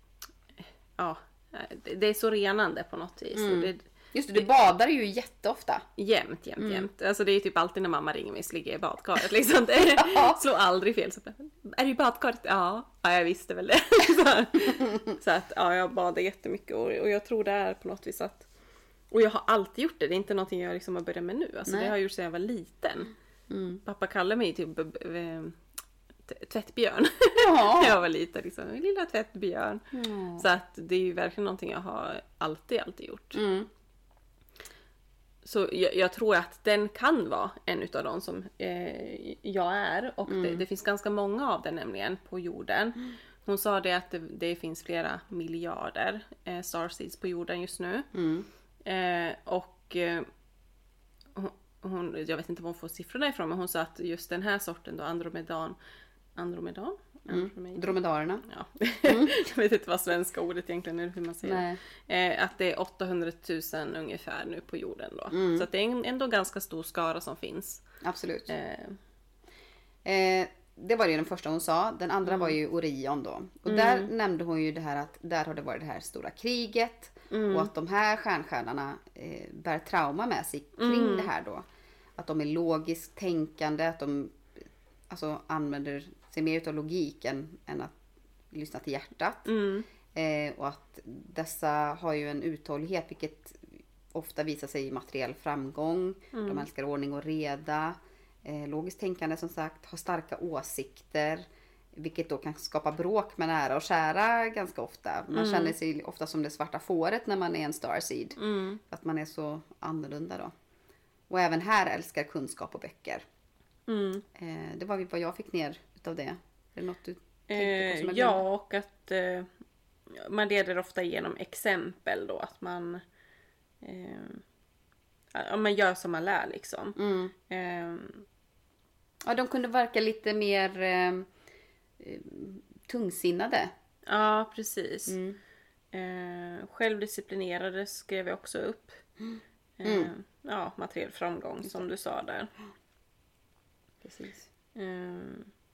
ja, det- det är så renande på något vis. Mm. Och det, Just det, du badar ju jätteofta. Jämt, jämt, Mm. jämt. Alltså det är typ alltid när mamma ringer mig så ligger jag i badkaret liksom. Det Ja. slår aldrig fel. Så bara, är du i badkaret? Ja. ja, jag visste väl det. så, så att ja, jag badar jättemycket och, och jag tror det är på något vis att och jag har alltid gjort det, det är inte någonting jag liksom har börjat med nu. Alltså, det Nej. Mm. har jag gjort sedan jag var liten. Pappa kallade mig typ b- b- eh, t- tvättbjörn Ja. när jag var liten. Liksom. Lilla tvättbjörn. Mm. Så att det är ju verkligen någonting jag har alltid, alltid gjort. Så jag, jag tror att den kan vara en utav de som eh, jag är och det, det finns ganska många av det nämligen på jorden. Hon sa det att det, det finns flera miljarder eh, starseeds på jorden just nu. Eh, och eh, hon- hon, jag vet inte var hon får siffrorna ifrån men hon sa att just den här sorten då, Andromedan, Andromedan? Mm. för mig. Dromedarerna. Ja. jag vet inte vad svenska ordet egentligen är hur man säger det. Mm. Nej. Eh, Att det är 800 000 ungefär nu på jorden då. Mm. Så att det är en- ändå ganska stor skara som finns. Absolut. Eh, Eh, det var ju den första hon sa. Den Mm. andra var ju Orion då. Och där nämnde hon ju det här att där har det varit det här stora kriget. Mm. Och att de här stjärnstjärnorna eh, bär trauma med sig kring Mm. det här då. Att de är logiskt tänkande, att de alltså, använder sig mer utav logiken än att lyssna till hjärtat. Mm. Eh, och att dessa har ju en uthållighet vilket ofta visar sig i materiell framgång. Mm. De älskar ordning och reda. Eh, logiskt tänkande som sagt, har starka åsikter. Vilket då kan skapa bråk med nära och kära ganska ofta. Man känner sig ofta som det svarta fåret när man är en starseed. Mm. Att man är så annorlunda då. Och även här älskar kunskap och böcker. Mm. Eh, det var ju vad jag fick ner utav det. Är det något du tänkte på som Eh, jag ja, och att eh, man leder ofta genom exempel då. Att man, eh, ja, man gör som man lär liksom. glömde? Mm. Eh, Ja, de kunde verka lite mer eh, eh, tungsinnade. ja, precis. Mm. Eh, självdisciplinerade skrev jag också upp. Mm. Eh, ja, materiell framgång som du sa där. Precis. Eh,